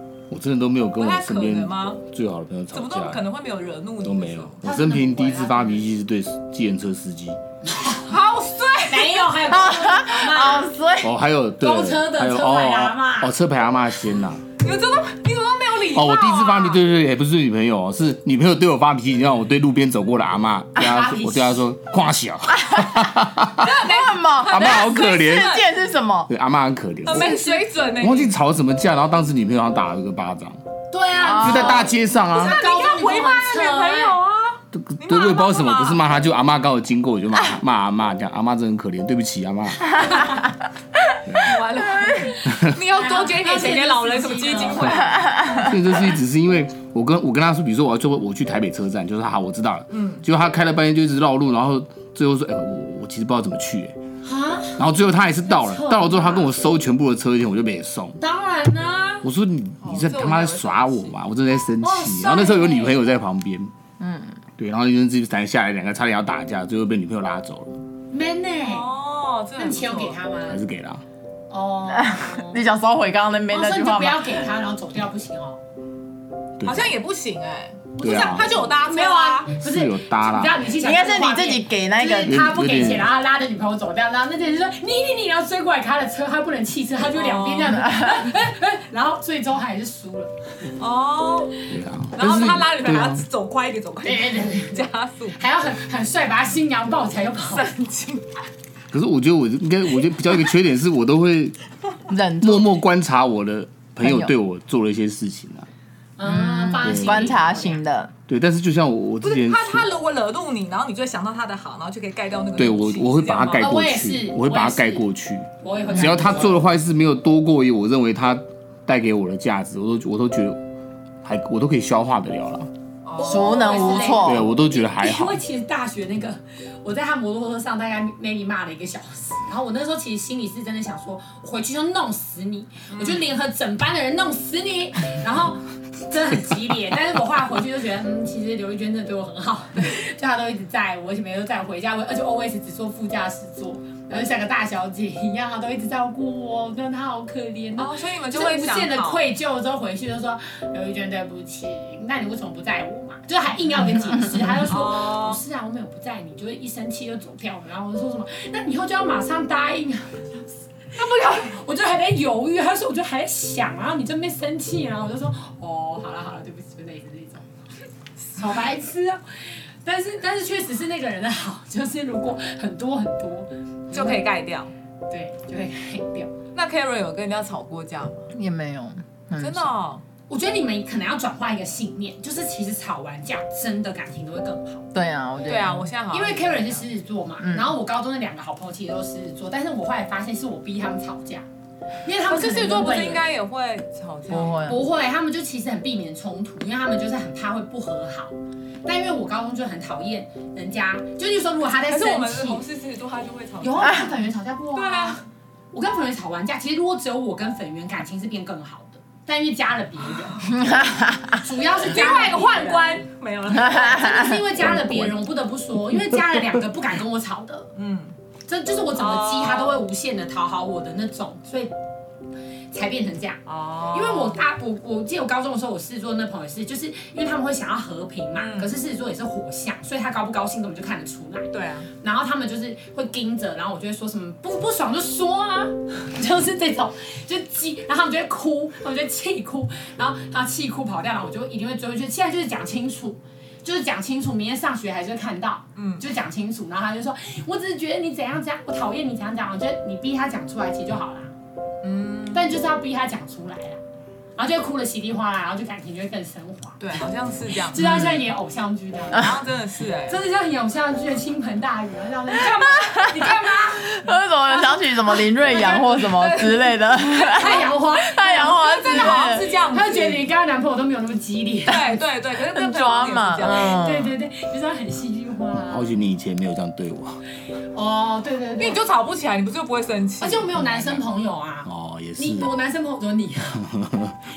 我真的都没有跟不我太可身边能吗？最好的朋友怎吵么都可架，能会没有惹怒你？都没有。。我他生真的平不第会一次他发真的脾气是对计程车司机，好衰，啊没有，还有公车的阿嬷哦，所以哦，还有对，公车的还有车牌哦阿嬷哦，车牌阿妈 先啦。 你们真的你怎么都没有礼貌、啊？哦，我第一次发脾，对对对，也不是女朋友，是女朋友对我发脾气，你让我对路边走过的 阿妈，对她发脾气我对 她说夸小，为什么？阿妈好可怜，事件是什么？对阿妈很可怜。很我没水准呢、我忘记吵什么架，然后当时女朋友好像打了个巴掌，对哦啊，就在大街上啊，那你要回骂那那女朋哎友啊！对我也不知道什么，不是骂她，就阿妈刚好经过，我就骂骂阿妈这样，阿妈真的很可怜，对不起阿妈。哎完了， 你要多捐一点钱给老 人什么啊基金会。所以 这事情只是因为我跟我跟他说，比如说我要坐我去台北车站，就是好，我知道了，嗯，结果他开了半天就一直绕路，然后最后说，哎、我我其实不知道怎么去、哎啊，然后最后他还是到了没，错到了之后他跟我收全部的车钱，我就没送。当然啦、我说你你这这我他妈也在会耍我嘛！我真的在生哇气。塞然后那时候有女朋友在旁边，嗯，对，然后就是自己谈下来，两个差点要打架，最后被女朋友拉走了， man 呢、哦，这那很你不钱有给错。他吗？还是给了。哦， 你想收回刚刚那边哦那所以句你就话不吗？要给他，然后走掉不行哦。对，好像也不行哎，不是对啊这样，他就有搭车没有啊，啊。不是是有搭啦你知道你是想应该是你自己。给那就个是他不给有钱，点然后拉着女朋友走掉，然后那个人就说你你你，然后追过来开了车，他不能弃车，他就两边这样子，哦 然后最终还是输了。 哦，对啊。然后但是他拉你们，对还要啊，走快一点，走快一对点，对对 对，加速。还要很很帅，把他新娘抱起来就跑。啊神经，可是我觉得我应该，我觉得比较一个缺点是我都会忍默住默观察我的朋友朋友对我做了一些事情啊。嗯，放在心里观察型的，对，但是就像我我不之前是他说他如果惹怒你，然后你就会想到他的好，然后就可以盖掉那个怒气。对我我会是这把样它吗盖啊过我也去是，我会把我它也盖是过去。我也会。只要他做的，坏事没有多过于我认为他带给我的价值，我都我都觉得还我都可以消化得了啦。熟能无哦对，啊措。我都觉得还因好为。其实大学那个，我在他摩托车上大概 maybe 骂了一个小时，然后我那时候其实心里是真的想说，我回去就弄死你，我就联合整班的人弄死你，然后。真的很激烈，但是我后来回去就觉得，嗯，其实刘玉娟真的对我很好， 就她都一直载我，而且每次都载我回家，我而且 always 只坐副驾驶座，然后像个大小姐一样，她都一直照顾我，真的她好可怜哦哦，。所以你们就就会会无想限的好愧疚，之后回去就说刘玉娟对不起，那你为什么不在我嘛？就还硬要给解释，他就说哦不是啊，我没有不在你，就会一生气就走掉。然后我就说什么，那以后就要马上答应啊。那不了，我就还在犹豫，他说我就还在想，啊然后你这边生气，啊然后我就说哦，好了好了，对不起，就类似这种，好白痴啊。但是但是确实是那个人的好，就是如果很多很多，就可以盖掉。对，就会黑掉。那 Karen 有跟人家吵过架吗？也没有，嗯真的哦，我觉得你们可能要转换一个信念，就是其实吵完架，真的感情都会更好。对啊，我觉得对啊， 我现在好像嗯因为 Karen 是狮子座嘛，然后我高中的两个好朋友其实都是狮子座，但是我后来发现是我逼他们吵架，因为他可们是哦可狮子能座不为是了应该也会吵架？不会不会，啊他们就其实很避免冲突，因为他们就是很怕会不和好。但因为我高中就很讨厌人家，就是说如果他在可是我生们的气同，事狮子座他就会吵有啊，架。我跟粉圆吵架过对啊，我跟粉圆吵完架，其实如果只有我跟粉圆感情是变更好的，但因为加了别 人，主要是加了另外一个别人宦官没有了。 真的 是因为加了别人，我不得不说，因为加了两个不敢跟我吵的，嗯，这就是我怎么激他都会无限的讨好我的那种，所以才变成这样。哦，因为我大我我记得我高中的时候，我狮子座那朋友也是，就是因为他们会想要和平嘛，嗯可是狮子座也是火象，所以他高不高兴根本就看得出来。对啊，然后他们就是会盯着，然后我就会说什么不不爽就说啊， 就是这种，就激，然后他们就会哭，他们就会气哭，然后他气哭跑掉，然后我就一定会追回去。现在就是讲清楚，就是讲清楚，明天上学还是会看到，嗯，就讲清楚。然后他就说，我只是觉得你怎样怎样，我讨厌你怎样怎样，我觉得你逼他讲出来其实就好啦，嗯，但就是要逼他讲出来啦，然后就会哭的稀里哗啦，然后就感情就会更升华，对，啊好像是这样。就像像演偶像剧那样。好像真的是哎，真的像演偶像剧的倾盆大雨，然后这样子你干嘛？你 干嘛？我怎么想起什么林瑞阳或什么之类 的？太阳花，太阳花之真的好像是类这样子。他就觉得你跟他男朋友都没有那么激烈。对对对，可是很跟朋抓友也嘛，是这样，对嗯，对对，就是他很戏剧化啊好。险哦你以前没有这样对我。哦，对对因为对你，就吵不起来，你不是就不会生气？而且我没有男生朋友啊。哦，也是。你我男生朋友只有你，